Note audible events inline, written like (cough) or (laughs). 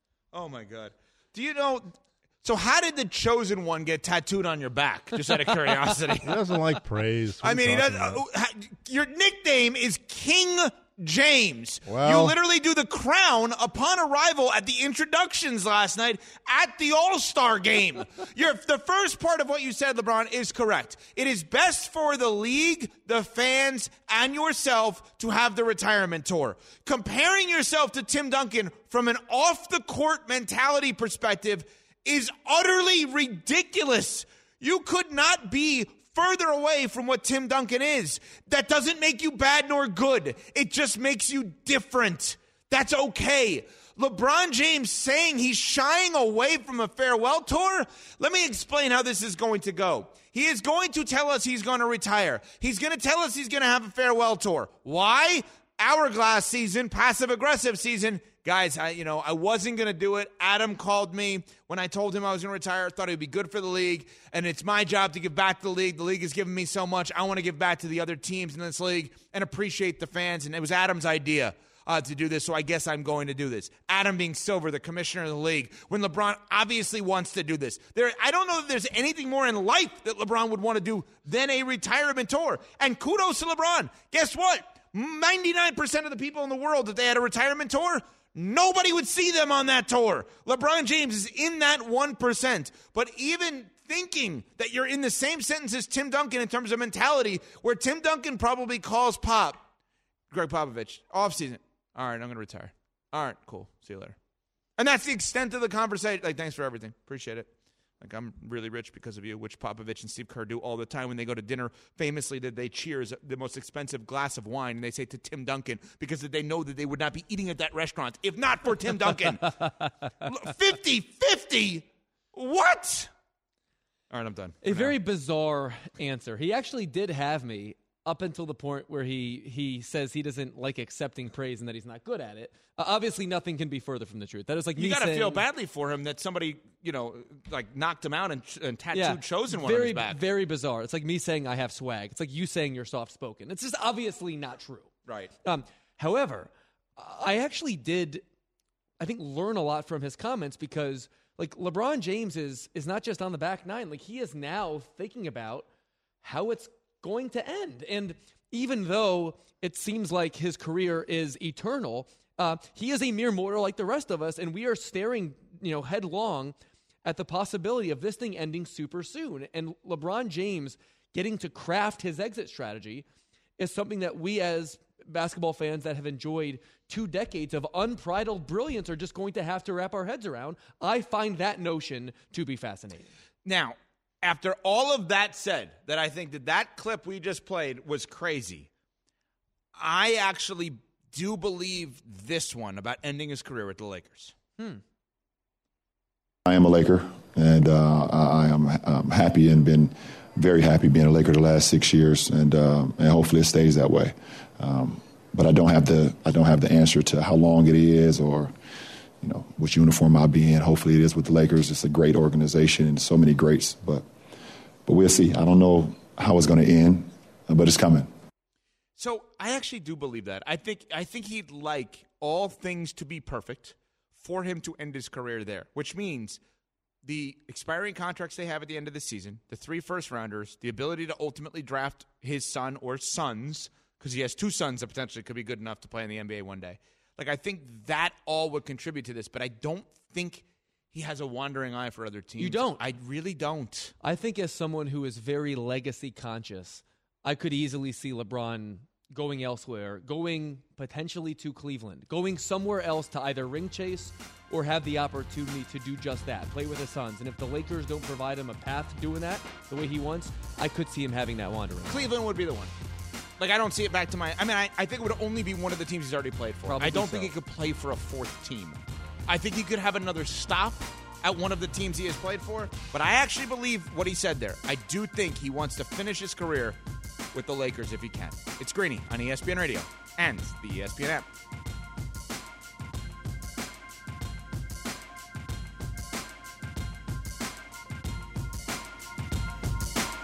Oh my god! Do you know? So how did the chosen one get tattooed on your back? Just out of curiosity. (laughs) he doesn't like praise. What I mean, he does. talking Uh, your nickname is King James. Well- you literally do the crown upon arrival at the introductions last night at the All Star game. (laughs) Your the first part of what you said, LeBron, is correct. It is best for the league, the fans, and yourself to have the retirement tour. Comparing yourself to Tim Duncan from an off the court mentality perspective is utterly ridiculous. You could not be further away from what Tim Duncan is. That doesn't make you bad nor good. It just makes you different. That's okay. LeBron James saying he's shying away from a farewell tour. Let me explain how this is going to go. He is going to tell us he's going to retire. He's going to tell us he's going to have a farewell tour. Why? Hourglass season, passive aggressive season. Guys, I you know, I wasn't going to do it. Adam called me when I told him I was going to retire. Thought it would be good for the league, and it's my job to give back to the league. The league has given me so much. I want to give back to the other teams in this league and appreciate the fans. And it was Adam's idea uh, to do this, so I guess I'm going to do this. Adam being Silver, the commissioner of the league, when LeBron obviously wants to do this. There, I don't know if there's anything more in life that LeBron would want to do than a retirement tour. And kudos to LeBron. Guess what? 99% of the people in the world, if they had a retirement tour, nobody would see them on that tour. LeBron James is in that 1%. But even thinking that you're in the same sentence as Tim Duncan in terms of mentality, where Tim Duncan probably calls Pop, Gregg Popovich, offseason, all right, I'm going to retire. All right, cool. See you later. And that's the extent of the conversation. Like, thanks for everything. Appreciate it. Like, I'm really rich because of you, which Popovich and Steve Kerr do all the time when they go to dinner. Famously, that they cheers the most expensive glass of wine, and they say to Tim Duncan because they know that they would not be eating at that restaurant if not for Tim Duncan. (laughs) 50 50? What? All right, I'm done. A very bizarre answer. He actually did have me up until the point where he he says he doesn't like accepting praise and that he's not good at it. Uh, obviously, nothing can be further from the truth. That is like You got to feel badly for him that somebody, you know, like knocked him out and, and tattooed chosen one very, on his back. Very bizarre. It's like me saying I have swag. It's like you saying you're soft spoken. It's just obviously not true. Right. Um, however, I actually did, I think, learn a lot from his comments because, like, LeBron James is is not just on the back nine. Like, he is now thinking about how it's going to end. And even though it seems like his career is eternal, uh, he is a mere mortal like the rest of us, and we are staring, you know, headlong at the possibility of this thing ending super soon. And LeBron James getting to craft his exit strategy is something that we as basketball fans that have enjoyed two decades of unbridled brilliance are just going to have to wrap our heads around. I find that notion to be fascinating. Now, after all of that said, that I think that that clip we just played was crazy. I actually do believe this one about ending his career with the Lakers. Hmm. I am a Laker, and uh, I I am um, happy and been very happy being a Laker the last six years, and uh, and hopefully it stays that way. Um, but I don't have the I don't have the answer to how long it is or you know which uniform I'll be in. Hopefully, it is with the Lakers. It's a great organization and so many greats, but but we'll see. I don't know how it's going to end, uh, but it's coming. So I actually do believe that. I think I think he'd like all things to be perfect for him to end his career there, which means the expiring contracts they have at the end of the season, the three first rounders, the ability to ultimately draft his son or sons, because he has two sons that potentially could be good enough to play in the NBA one day. Like, I think that all would contribute to this, but I don't think he has a wandering eye for other teams. You don't? I really don't. I think as someone who is very legacy conscious, I could easily see LeBron going elsewhere, going potentially to Cleveland, going somewhere else to either ring chase or have the opportunity to do just that, play with the sons. And if the Lakers don't provide him a path to doing that the way he wants, I could see him having that wandering. Cleveland would be the one. Like, I don't see it back to my. I mean, I, I think it would only be one of the teams he's already played for. Probably I don't so. think he could play for a fourth team. I think he could have another stop at one of the teams he has played for, but I actually believe what he said there. I do think he wants to finish his career with the Lakers if he can. It's Greeny on ESPN Radio and the ESPN app.